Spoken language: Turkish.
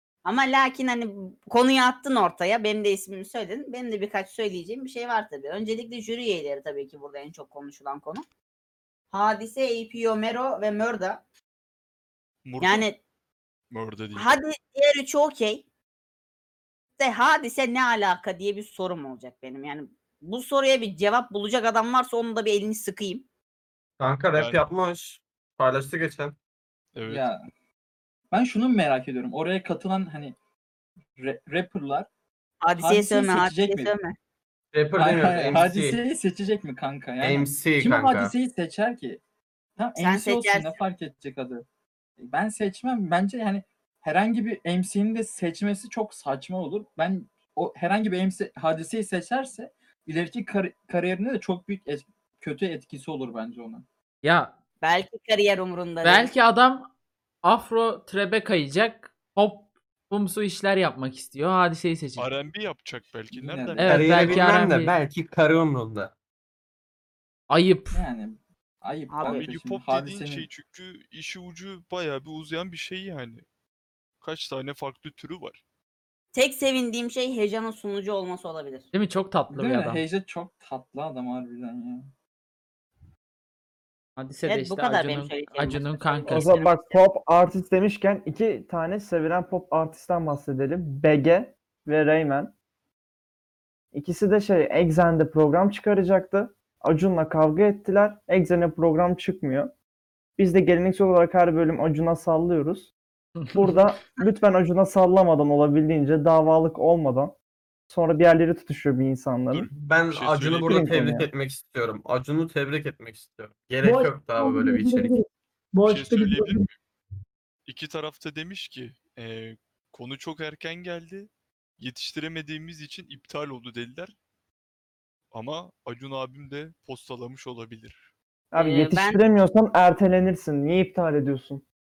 Ama lakin hani bu- konuyu attın ortaya. Benim de ismimi söyledin. Benim de birkaç söyleyeceğim bir şey var tabii. Öncelikle jüri üyeleri tabii ki burada en çok konuşulan konu. Hadise, APO, Mero ve Mörda. Murda. Yani Murda değil. hadi diğer üçü okey. De hadise ne alaka diye bir sorum olacak benim. Yani bu soruya bir cevap bulacak adam varsa onun da bir elini sıkayım. Kanka rap Yani- yapmış. Paylaştı geçen. Evet. Ya ben şunu merak ediyorum. Oraya katılan hani ra- rapperlar Hadiseye Hadiseyi sövme, seçecek hadiseye miydi? sövme. Rapper Hayır, demiyoruz. hayır, MC. hadiseyi seçecek mi kanka? Yani MC kim o Şey kanka. hadiseyi seçer ki? Tam Sen MC olsun ne seçersin. fark edecek adı? Ben seçmem. Bence yani herhangi bir MC'nin de seçmesi çok saçma olur. Ben o herhangi bir MC hadiseyi seçerse ileriki kar- kariyerine de çok büyük et- kötü etkisi olur bence ona. Ya Belki kariyer umurunda değil. belki adam afro trebe kayacak. Hop bumsu işler yapmak istiyor. Hadiseyi seçecek. R&B yapacak belki. Bilmiyorum. Nereden? Evet. Evet Kariyeri belki bilmem R&B. de belki karı umrunda. Ayıp. Yani ayıp. Abi, kanka Evet, Milli şimdi pop dediğin hadisenin- şey çünkü işi ucu bayağı bir uzayan bir şey yani. Kaç tane farklı türü var. Tek sevindiğim şey heyecanın sunucu olması olabilir. Değil mi? Çok tatlı Değil bir mi? adam. Heyce çok tatlı adam harbiden ya. Hadise de Evet, bu işte kadar benim Acun'un, söyleyeceğim şey Acun'un başka. kankası. O zaman bak pop artist demişken iki tane sevilen pop artistten bahsedelim. BG ve Rayman. İkisi de şey Exxen'de program çıkaracaktı. Acun'la kavga ettiler. Exxen'e program çıkmıyor. Biz de geleneksel olarak her bölüm Acun'a sallıyoruz. Burada lütfen Acun'a sallamadan olabildiğince davalık olmadan sonra bir yerleri tutuşuyor bir insanların. Ben Bir şey Acun'u söyleyeyim burada mi tebrik konuya? etmek istiyorum. Acun'u tebrik etmek istiyorum. Gerek Bu yoktu abi böyle bir içerik. Bu Bir şey açıkta bir söyleyebilir miyim? İki tarafta demiş ki "Ee, konu çok erken geldi. Yetiştiremediğimiz için iptal oldu dediler. Ama Acun abim de postalamış olabilir. Abi Ee, ben- yetiştiremiyorsan ertelenirsin. Niye iptal ediyorsun?